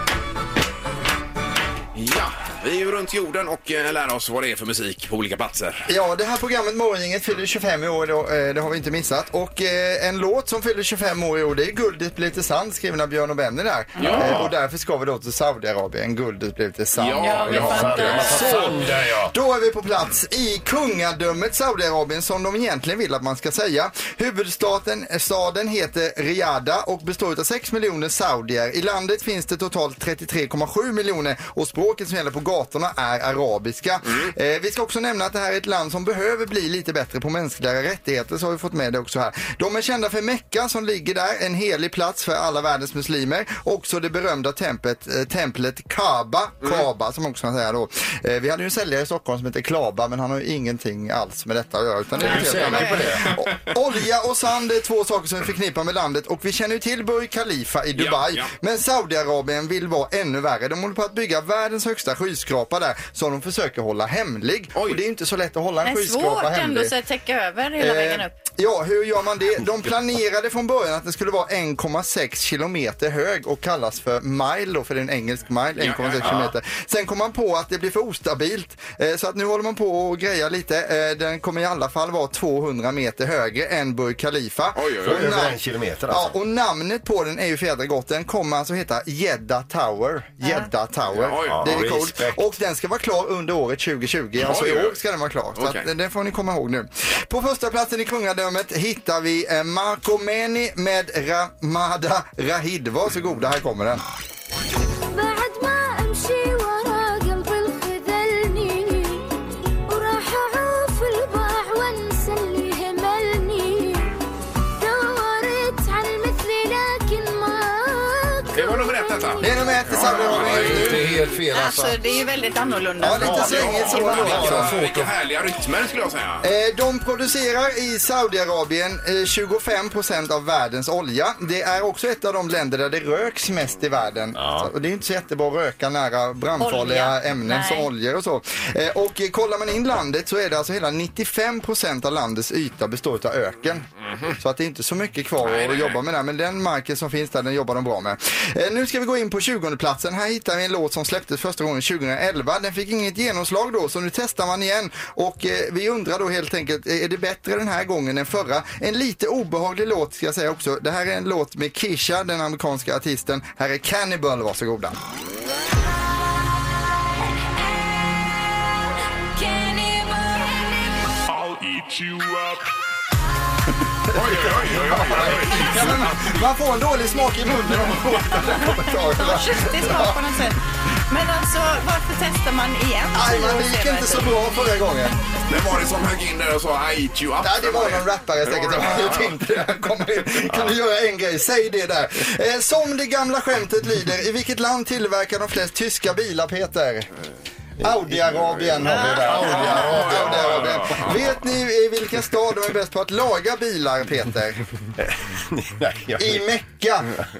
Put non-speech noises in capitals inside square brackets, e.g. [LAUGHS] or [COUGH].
Ja, vi är ju runt jorden och eh, lär oss vad det är för musik på olika platser. Ja, det här programmet Morgongänget fyller 25 i år, då, eh, det har vi inte missat. Och eh, en låt som fyller 25 år i år, det är Guldet blir till sand, skriven av Björn och Benny där. Ja. Eh, och därför ska vi då till Saudiarabien, Guldet blir till sand. Ja, vi fattar. Så, Sand, ja, ja. då är vi på plats i kungadömet Saudiarabien som de egentligen vill att man ska säga. Huvudstaden eh, staden heter Riyadh och består av 6 miljoner saudier. I landet finns det totalt 33,7 miljoner och språket som gäller på gatorna är arabiska. Mm. Eh, vi ska också nämna att det här är ett land som behöver bli lite bättre på mänskliga rättigheter så har vi fått med det också här. De är kända för Mecka som ligger där, en helig plats för alla världens muslimer. Också det berömda templet, eh, templet Kaaba, Mm. Kaaba som man också kan säga då. Eh, vi hade ju en säljare i Stockholm som heter Klaba men han har ju ingenting alls med detta att göra utan det är Nej, något helt säkert annat. på det. O- Olja och sand är två saker som vi förknippar med landet och vi känner ju till Burj Khalifa i Dubai. ja. Men Saudiarabien vill vara ännu värre. De håller på att bygga världens högsta skyskrapa där som de försöker hålla hemlig. Och det är ju inte så lätt att hålla en Men skyskrapa svårt hemlig. Eh, ändå så att täcka över hela vägen upp. Ja, hur gör man det? De planerade från början att den skulle vara 1,6 kilometer hög och kallas för mile då, för det är en engelsk mile, 1,6 ja, ja. kilometer. Sen kom man på att det blir för ostabilt, eh, så att nu håller man på och grejar lite. Eh, Den kommer i alla fall vara 200 meter högre än Burj Khalifa. oj, oj. Över en kilometer, alltså. Ja, och namnet på den är ju fjädra gott. Den kommer alltså heta Jeddah Tower. Jeddah Tower. Ja, oj. det är Ja, coolt. respekt. Och den ska vara klar under året 2020, alltså Oj, i oj, år oj. ska den vara klar. Så Okej. att det får ni komma ihåg nu. På första platsen i kungadömet hittar vi eh, Marco Meni med Ramada Rahid. Varsågoda, här kommer den. بعد ما امشي ورا قلبي الخذلني وراح اعوف الباع وانسى اللي هملني دورت على مثلي لكن ما Det var nummer ett detta. Det är nummer ett i sammanhanget. Det är helt fel alltså. Alltså det är väldigt annorlunda. Ja, lite svängigt så alltså. var det Vilka, också. vilka härliga rytmer skulle jag säga. Eh, De producerar i Saudiarabien eh, 25 procent av världens olja. Det är också ett av de länder där det röks mest i världen. Så- Och det är inte så jättebra att röka nära brandfarliga Olja. ämnen som Nej. oljor och så. Eh, Och eh, kollar man in landet så är det alltså hela 95 procent av landets yta består av öken. Så att det är inte så mycket kvar Mhm. Nej, nej, att nej. jobba med där. Men den marken som finns där, den jobbar de bra med. Eh, Nu ska vi gå in på 20 platsen. Här hittar vi en låt som släpptes första gången 2011. Den fick inget genomslag då, så nu testar man igen. Och eh, vi undrar då helt enkelt, eh, är det bättre den här gången än förra? En lite obehaglig låt ska jag säga också. Det här är en låt med Kesha, den amerikanska artisten. Här är Cannibal, varsågoda. I'll eat you [LAUGHS] up. Ja, men man- man får en dålig smak i munnen om man får den här kommentaren. Köttig smak på något sätt. Men alltså varför testar man igen? Aj, men det gick inte så bra förra gången. Vem var det som högg in där och sa I eat you up? Ja, det var någon rappare säkert. Jag tänkte det. Han kommer- Kan du göra en grej? Säg det där. Eh, Som det gamla skämtet lyder, i vilket land tillverkar de flest tyska bilar, Peter? Saudiarabien har vi där. Saudiarabien, Saudiarabien. Vet ni i vilken stad de är bäst på att laga bilar, Peter? I Mecka.